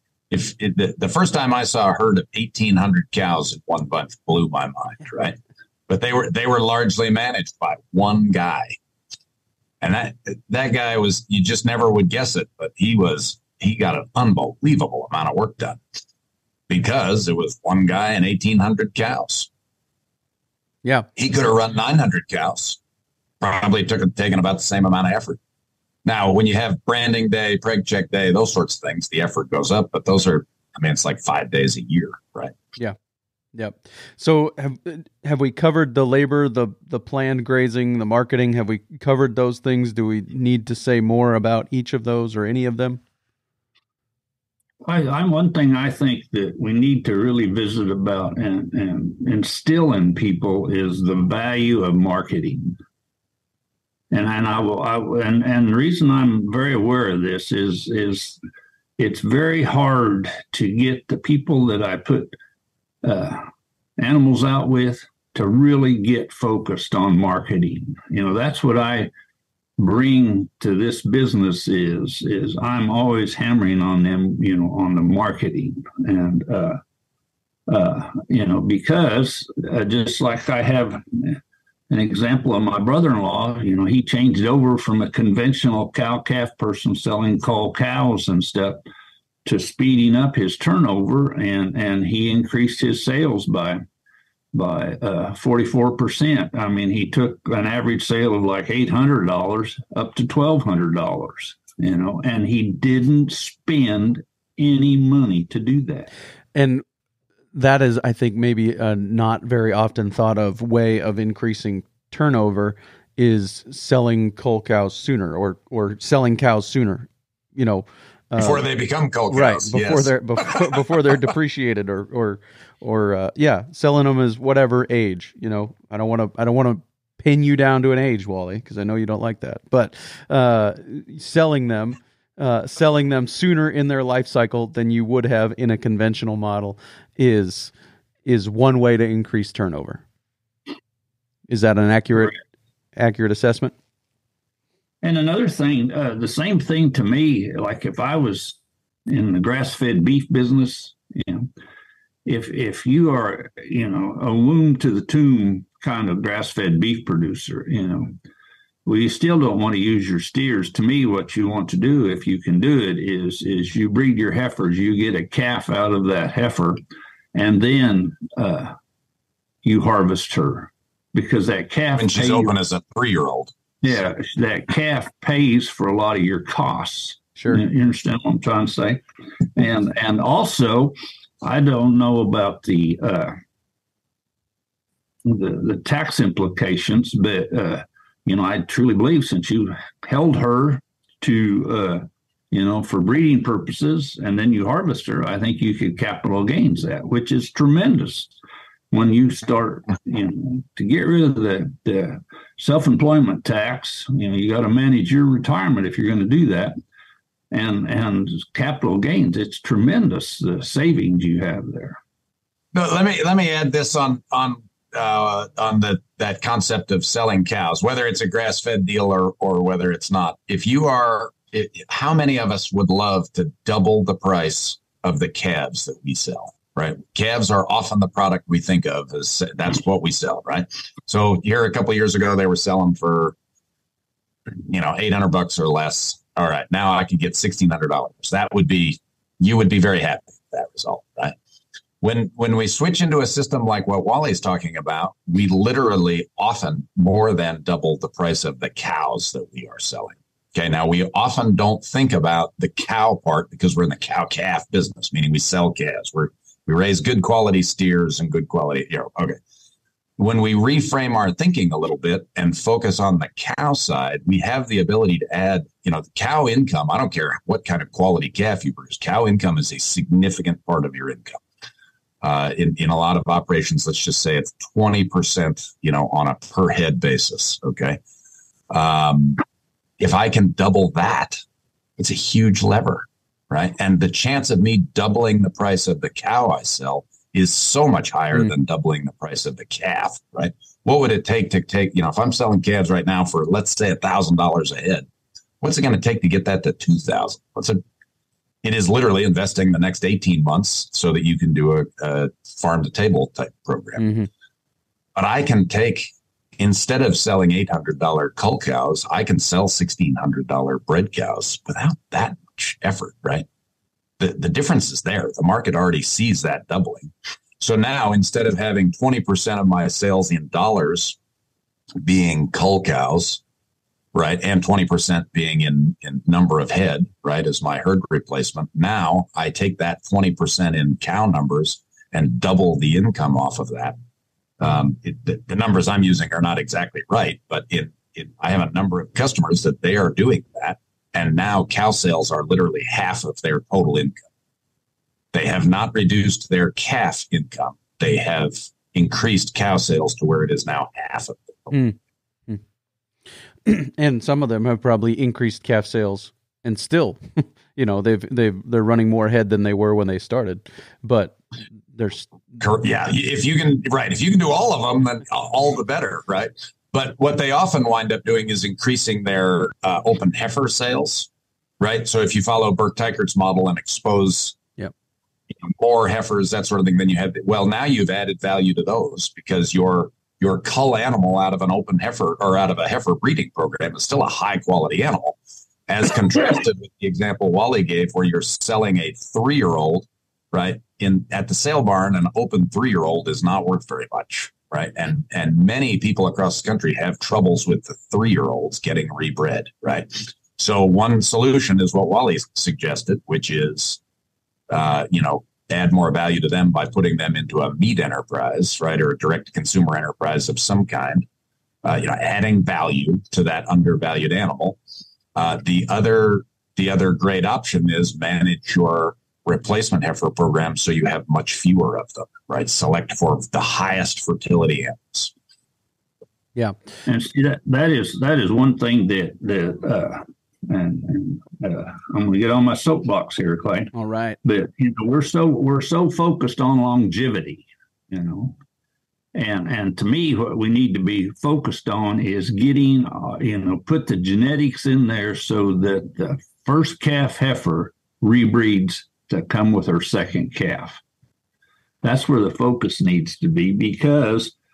if it, the, the first time i saw a herd of 1800 cows in one bunch blew my mind right but they were they were largely managed by one guy and that that guy was you just never would guess it but he was he got an unbelievable amount of work done because it was one guy and 1800 cows Yeah. he could have run 900 cows. Probably took taken about the same amount of effort. Now, when you have branding day, preg check day, those sorts of things, the effort goes up. But those are, I mean, it's like five days a year, right? Yeah. Yep. So have have we covered the labor, the the planned grazing, the marketing? Have we covered those things? Do we need to say more about each of those or any of them? I, I'm one thing I think that we need to really visit about and, and instill in people is the value of marketing. And and I will I, and and the reason I'm very aware of this is is it's very hard to get the people that I put uh, animals out with to really get focused on marketing. You know, that's what I bring to this business is is I'm always hammering on them, you know, on the marketing and uh, uh, you know because uh, just like I have an example of my brother-in-law, you know, he changed over from a conventional cow calf person selling cull cows and stuff to speeding up his turnover and and he increased his sales by by uh, 44%. I mean, he took an average sale of like $800 up to $1,200, you know, and he didn't spend any money to do that. And that is, I think, maybe a not very often thought of way of increasing turnover is selling cull cows sooner or or selling cows sooner. You know, before they become cold right before yes. they're before, before they're depreciated or or or uh, yeah, selling them as whatever age. You know, I don't want to I don't want to pin you down to an age, Wally, because I know you don't like that. But uh, selling them. Uh, selling them sooner in their life cycle than you would have in a conventional model is is one way to increase turnover. Is that an accurate accurate assessment? And another thing, uh, the same thing to me, like if I was in the grass fed beef business, you know, if if you are, you know, a womb to the tomb kind of grass fed beef producer, you know, well, you still don't want to use your steers. To me, what you want to do, if you can do it, is is you breed your heifers, you get a calf out of that heifer, and then uh, you harvest her because that calf and she's pays- open as a three year old. yeah, that calf pays for a lot of your costs. Sure. You you understand what I'm trying to say? And and also, I don't know about the uh, the the tax implications, but uh, you know, I truly believe since you held her to uh, you know for breeding purposes, and then you harvest her, I think you could capital gains that, which is tremendous. When you start, you know, to get rid of the, the self-employment tax, you know, you got to manage your retirement if you're going to do that and and capital gains it's tremendous the savings you have there but let me let me add this on on uh, on the that concept of selling cows, whether it's a grass fed deal or or whether it's not. If you are, how many of us would love to double the price of the calves that we sell? Right, calves are often the product we think of as that's what we sell. Right, so here a couple years ago they were selling for, you know, eight hundred bucks or less. All right, now I can get sixteen hundred dollars. That would be you would be very happy with that result, right? When when we switch into a system like what Wally's talking about, we literally often more than double the price of the cows that we are selling. Okay, now we often don't think about the cow part because we're in the cow calf business, meaning we sell calves. We're we raise good quality steers and good quality, you know, okay. When we reframe our thinking a little bit and focus on the cow side, we have the ability to add, you know, the cow income. I don't care what kind of quality calf you produce. Cow income is a significant part of your income uh, in, in a lot of operations, let's just say it's 20%, you know, on a per head basis. Okay. Um, if I can double that, it's a huge lever, right? And the chance of me doubling the price of the cow I sell is so much higher Mm. than doubling the price of the calf, right? What would it take to take, you know, if I'm selling calves right now for, let's say, a thousand dollars a head, what's it going to take to get that to 2000? What's it? It is literally investing the next 18 months so that you can do a, a farm to table type program. hmm But I can take, instead of selling $800 cull cows, I can sell $1,600 bred cows without that much effort, right? The, the difference is there. The market already sees that doubling. So now instead of having 20% of my sales in dollars being cull cows, right, and 20% being in, in number of head, right, as my herd replacement, now I take that 20% in cow numbers and double the income off of that um, it, the, the numbers I'm using are not exactly right, but it, it, I have a number of customers that they are doing that. And now cow sales are literally half of their total income. They have not reduced their calf income. They have increased cow sales to where it is now half of it. and some of them have probably increased calf sales and still you know they've they've they're running more ahead than they were when they started but there's Yeah, if you can, right, if you can do all of them, then all the better, right? But what they often wind up doing is increasing their uh, open heifer sales, right? So if you follow Burke Teichert's model and expose Yep. you know, more heifers, that sort of thing, then you have well, now you've added value to those because your your cull animal out of an open heifer or out of a heifer breeding program is still a high quality animal, as contrasted with the example Wally gave, where you're selling a three year old, right? In at the sale barn, an open three year old is not worth very much, right? And and many people across the country have troubles with the three year olds getting rebred, right? So one solution is what Wally suggested, which is, uh, you know, add more value to them by putting them into a meat enterprise, right, or a direct consumer enterprise of some kind. Uh, you know, adding value to that undervalued animal. Uh, the other the other great option is manage your replacement heifer program so you have much fewer of them, right? Select for the highest fertility animals. Yeah. And see that that is that is one thing that that uh, and, and uh, I'm going to get on my soapbox here, Clay. All right. But you know, we're so we're so focused on longevity, you know, and and to me, what we need to be focused on is getting, uh, you know, put the genetics in there so that the first calf heifer rebreeds to come with her second calf. That's where the focus needs to be because